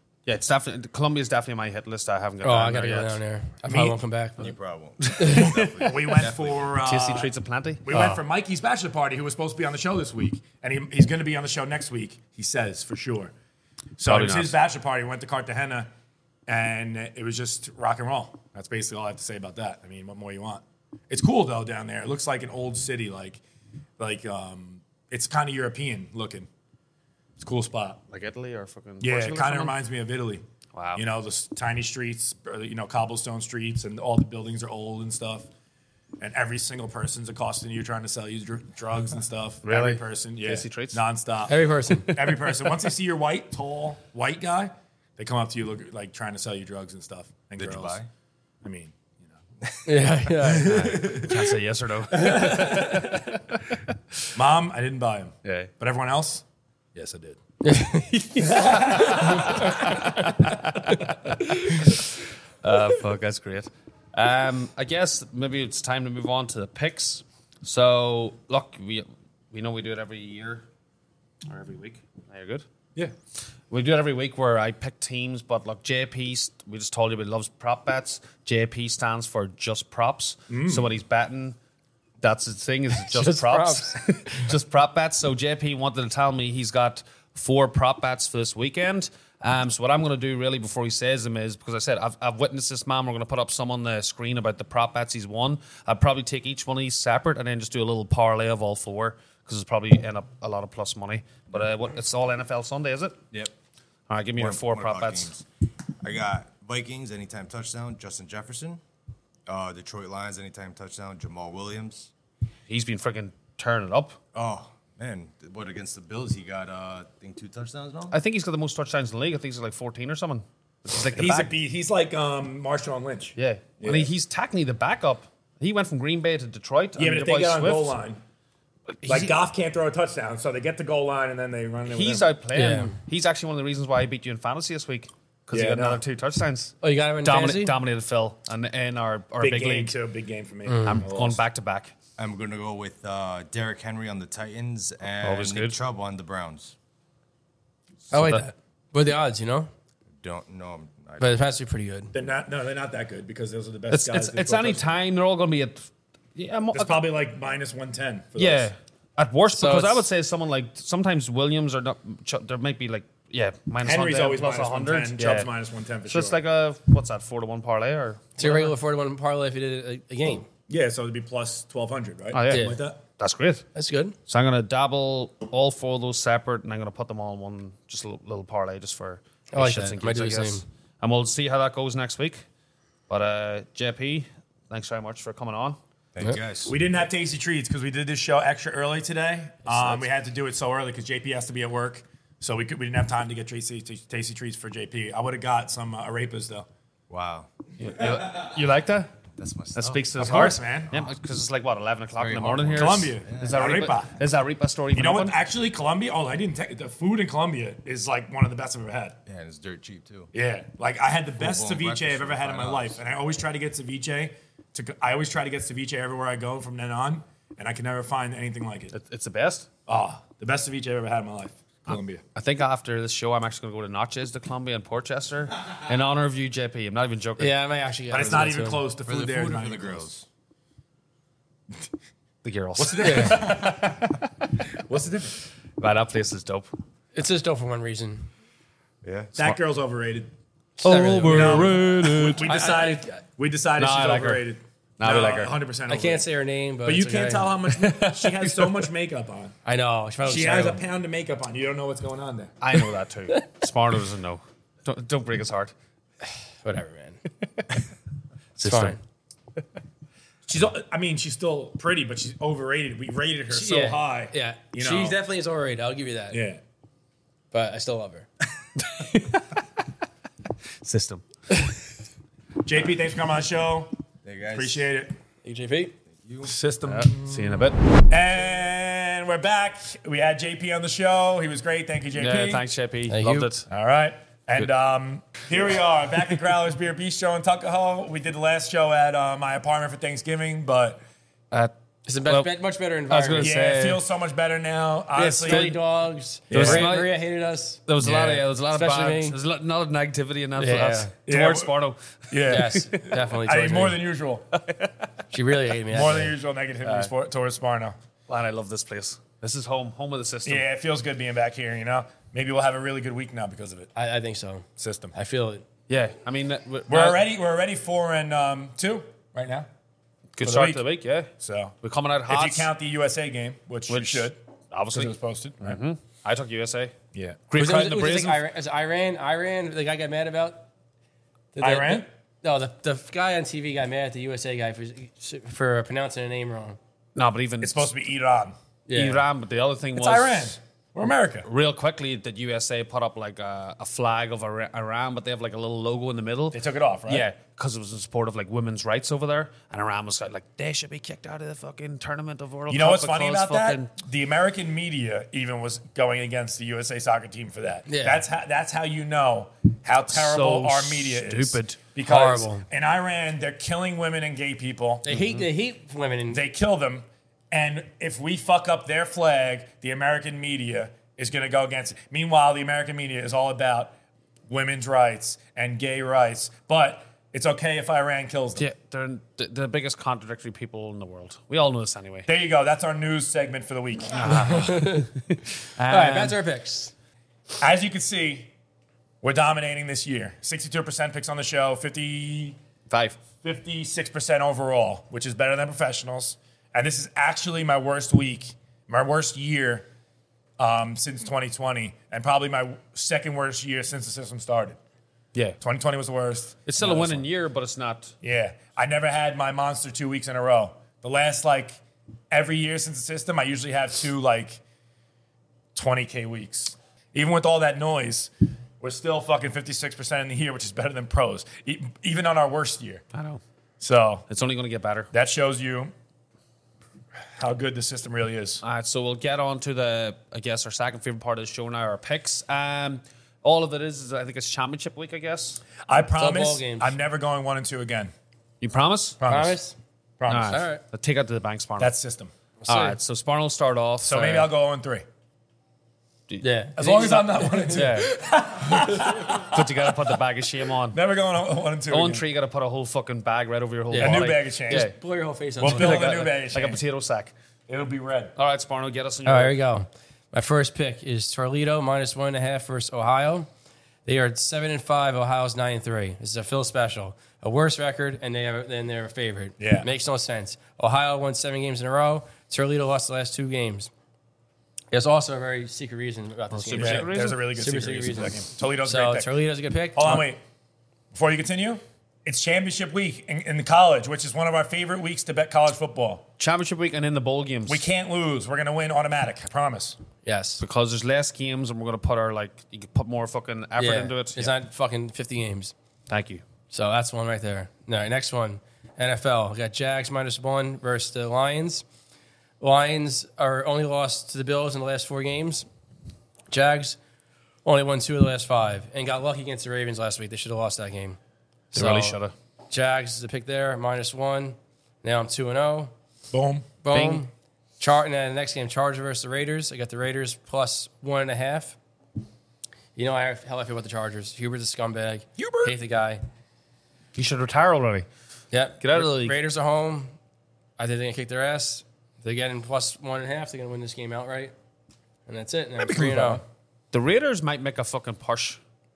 Yeah, it's definitely Colombia's definitely my hit list. I haven't got. Oh, down I gotta there go yet. down there. I Me- probably won't come back. but- You probably won't. we went for Tasty uh, treats of plenty. we went for Mikey's bachelor party, who was supposed to be on the show this week, and he, he's going to be on the show next week. He says for sure. So Probably it was not. his bachelor party. Went to Cartagena, and it was just rock and roll. That's basically all I have to say about that. I mean, what more you want? It's cool though down there. It looks like an old city, like like um, it's kind of European looking. It's a cool spot. like Italy or fucking. Yeah, it Portugal or kind something? of reminds me of Italy. Wow. You know, the s- tiny streets, or, you know, cobblestone streets, and all the buildings are old and stuff. And every single person's accosting you, trying to sell you dr- drugs and stuff. Really? Every person, yeah. Tasty treats? Nonstop. Every, Every person. person. Once they see your white, tall, white guy, they come up to you, look like trying to sell you drugs and stuff. And Did you girls. buy? I mean, you know. yeah, yeah. Can't say yes or no. Mom, I didn't buy him. yeah. But everyone else? Yes, I did. Uh, fuck, that's great. Um, I guess maybe it's time to move on to the picks. So, look, we we know we do it every year or every week. Are you good? Yeah. We do it every week where I pick teams, but look, JP, st- we just told you he loves prop bets. JP stands for just props. So when he's betting, that's the thing, is just, Just props. just prop bets. So JP wanted to tell me he's got four prop bets for this weekend. Um, so what I'm going to do really before he says them is because I said I've, I've witnessed this man. We're going to put up some on the screen about the prop bets he's won. I'll probably take each one of these separate and then just do a little parlay of all four because it's probably end up a lot of plus money. But uh, what, it's all NFL Sunday, is it? Yep. All right, give me your What- four what prop about bets. games? I got Vikings anytime touchdown, Justin Jefferson. Uh, Detroit Lions anytime touchdown, Jamal Williams. He's been freaking turning it up. Oh man, what against the Bills? He got uh, I think two touchdowns now. I think he's got the most touchdowns in the league. I think he's like 14 or something. Which is like the He's, a back. B, he's like um, Marshawn Lynch. yeah. And he, he's technically the backup He went from Green Bay to Detroit. Yeah, and but if your they boy get on Swift- goal line, like Goff can't throw a touchdown, so they get the goal line and then they run. it with He's him. outplaying. Yeah. He's actually one of the reasons why I beat you in fantasy this week because Yeah, he got no. another two touchdowns. Oh, you got him in fantasy? Dominate, dominated Phil and in our, our big, big, game league. too. Big game for me. I'm Oh, going back to back. I'm going to go with uh, Derrick Henry on the Titans and Always Nick good. Chubb on the Browns. I like that- that. But the odds, you know? Don't know. I- But it has to be pretty good. They're not. No, they're not that good because those are the best It's guys. it's, that it's throw any touchdowns. time they're all going to be at yeah mo- It's probably like minus one ten. yeah at worst So because I it's- would say someone like sometimes Williams or not Ch- there might be like yeah minus Henry's 100, always plus minus one ten. 100 Chubb's yeah. minus one ten for so sure. it's like a what's that four to one parlay or It's your regular 41 parlay if you did a, a game. yeah, so it'd be plus twelve hundred, right? Oh, yeah. Something Yeah. Like that. that's great. That's good. So I'm going to dabble all four of those separate, and I'm going to put them all in one just a little, little parlay just for I like shits that. and Might gigs, do I the guess. same. And we'll see how that goes next week. But uh, JP, thanks very much for coming on. Thank you guys. We didn't have tasty treats because we did this show extra early today. Um, we had to do it so early because JP has to be at work, so we could, we didn't have time to get tasty, tasty treats for JP. I would have got some uh, arepas though. Wow. You like that? That's my That Oh, stuff. speaks to his Of course, man. heart, Yeah, because it's like what eleven o'clock in the hard morning here. Colombia. Is that Ripa? Arepa. Is that Ripa story? You know what? Actually, Colombia. Oh, I didn't. take the food in Colombia is like one of the best I've ever had. Yeah, and it's dirt cheap too. Yeah, like I had the best blown ceviche breakfast I've ever had in my for $5. life, and I always try to get ceviche. To go- I always try to get ceviche everywhere I go from then on, and I can never find anything like it. It's the best. Ah, the best ceviche I've ever had in my life, Colombia. I think after this show, I'm actually going to go to Notches, the Columbia in Portchester, in honor of you, JP. I'm not even joking. Yeah, I might actually get But it it's as not well, even too. close. The For food the there is food or not for the even close. girls? the girls. What's the What's the difference? Right, that place is dope. It's just dope for one reason. Yeah. That girl's overrated. It's not really- We decided. we decided Nah, I she's like her. overrated. Nah, we like her. 100. percent I can't say her name, but But you it's can't okay. tell how much she has. So much makeup on. I know. She, probably She looks has a terrible. pound of makeup on. You don't know what's going on there. I know that too. Smarter doesn't know. Don't, don't break his heart. Whatever, man. it's Sister. fine. She's. al- I mean, she's still pretty, but she's overrated. We rated her so yeah. high. Yeah. You she know. definitely is overrated. I'll give you that. yeah. But I still love her. System. JP, thanks for coming on the show. Hey guys. Appreciate it. EJP? System. See you in a bit. And we're back. We had JP on the show. He was great. Thank you, JP. Yeah, thanks, JP. Thank Loved you. it. All right. And um, here we are back at Growler's Beer Beast Show in Tuckahoe. We did the last show at uh, my apartment for Thanksgiving, but Uh, It's a be- Well, be- much better was environment. gonna yeah, Say- it feels so much better now. Honestly, Silly dogs. There was Maria, like- Maria hated us. there was a lot Yeah. of yeah, there was a lot Especially of bad, me. there was a lot, not of negativity in that Yeah. for us Yeah, towards well- Sparto. yeah, Yes, definitely. I towards mean, more me. than usual, she really hated me. that more day. than usual negativity for- towards Sparno. Man, I love this place. This is home, home of the system. Yeah, it feels good being back here. You know, maybe we'll have a really good week now because of it. I, I think so. System. I feel it. Yeah, I mean, that- We're already we're already four and um, two right now. good the start week. to the week. Yeah, So we're coming out if hot. you count the USA game, which, which Mm-hmm. you should because obviously, it was posted, right? I took USA. Yeah. Great Was it, cut was in it, the was it brazen. like Iran, is it Iran? Iran? The guy got mad about? The- the- Iran? no, the, the guy on TV got mad at the USA guy for, for pronouncing the name wrong. no, but even It's supposed to be Iran. Yeah. Iran. But the other thing It's was Iran. We're America. real quickly that USA put up like a, a flag of Ira- Iran, but they have like a little logo in the middle. They took it off, right? Yeah, because it was in support of like women's rights over there, and Iran was like, like they should be kicked out of the fucking tournament of World You know Cup what's funny because about fucking- that? The American media even was going against the USA soccer team for that. Yeah. That's how that's how you know how terrible So our media is. stupid. Because Horrible. in Iran, they're killing women and gay people. They hate they hate women and They kill them. And if we fuck up their flag, the American media is going to go against it. Meanwhile, the American media is all about women's rights and gay rights. But it's okay if Iran kills them. Yeah, they're the, the biggest contradictory people in the world. We all know this anyway. There you go. That's our news segment for the week. All right, that's our picks. As you can see, we're dominating this year. 62% picks on the show, 50, Five. 56% overall, which is better than professionals. And this is actually my worst week, my worst year um, since 2020, and probably my second worst year since the system started. Yeah, 2020 was the worst. it's still a winning year, but it's not. Yeah. I never had my monster two weeks in a row. The last, like, every year since the system, I usually have two, like, 20K weeks. Even with all that noise, we're still fucking 56% in the year, which is better than pros, e- even on our worst year. I know. So It's only going to get better. that shows you how good the system really is. All right, so we'll get on to the, I guess, our second favorite part of the show now, our picks. Um, all of it is, is I think it's championship week, I guess. I all promise games. I'm never going one and two again. You promise? Promise. Promise? Promise. All right. All right. I'll take out to the bank, Sparno. That's system. all right, so Sparno will start off. uh, So maybe I'll go 0 and 3. Yeah. As long as I'm not 1 and 2. Yeah. but you got to put the bag of shame on. Never going on 1 and 2. On again. tree, you got to put a whole fucking bag right over your whole Yeah. A new body. bag of change. Yeah. blow your whole face out. We'll build a new Like bag of like a change. potato sack. It'll be red. All right, Sparno, get us on your. All right, here we go. My first pick is Toledo minus one and a half versus Ohio. They are seven and five. Ohio's nine and three. This is a Phil special, a worse record, and they have then they're a favorite. Yeah. makes no sense. Ohio won seven games in a row. Toledo lost the last two games. There's also a very secret reason about this game. super secret right? There's a really good Super secret reason for that secret game. reason. Toledo's a So great pick. Toledo's a good pick. Hold on, wait. Before you continue, it's championship week in, in college, which is one of our favorite weeks to bet college football. Championship week and in the bowl games. We can't lose. We're going to win automatic. I promise. Yes. because there's less games and we're going to put our, like, you can put more fucking effort Yeah. into it. It's not fucking 50 games. Thank you. So that's one right there. All right, next one. NFL. We got Jags minus one versus the Lions. Lions are only lost to the Bills in the last four games. Jags only won two of the last five and got lucky against the Ravens last week. They should have lost that game. They really should have. Jags is the pick there, minus one. Now I'm 2 and 0. Boom. Boom. Bing. Char- and then the next game, Chargers versus the Raiders. I got the Raiders plus one and a half. You know I, how I feel about the Chargers. Hubert's a scumbag. Hubert. Hate the guy. You should retire already. Yep. Get out of the league. Raiders are home. I think they're gonna kick their ass. They're getting plus one and a half. They're gonna win this game outright, and that's it. And I'm three and oh. The Raiders might make a fucking push.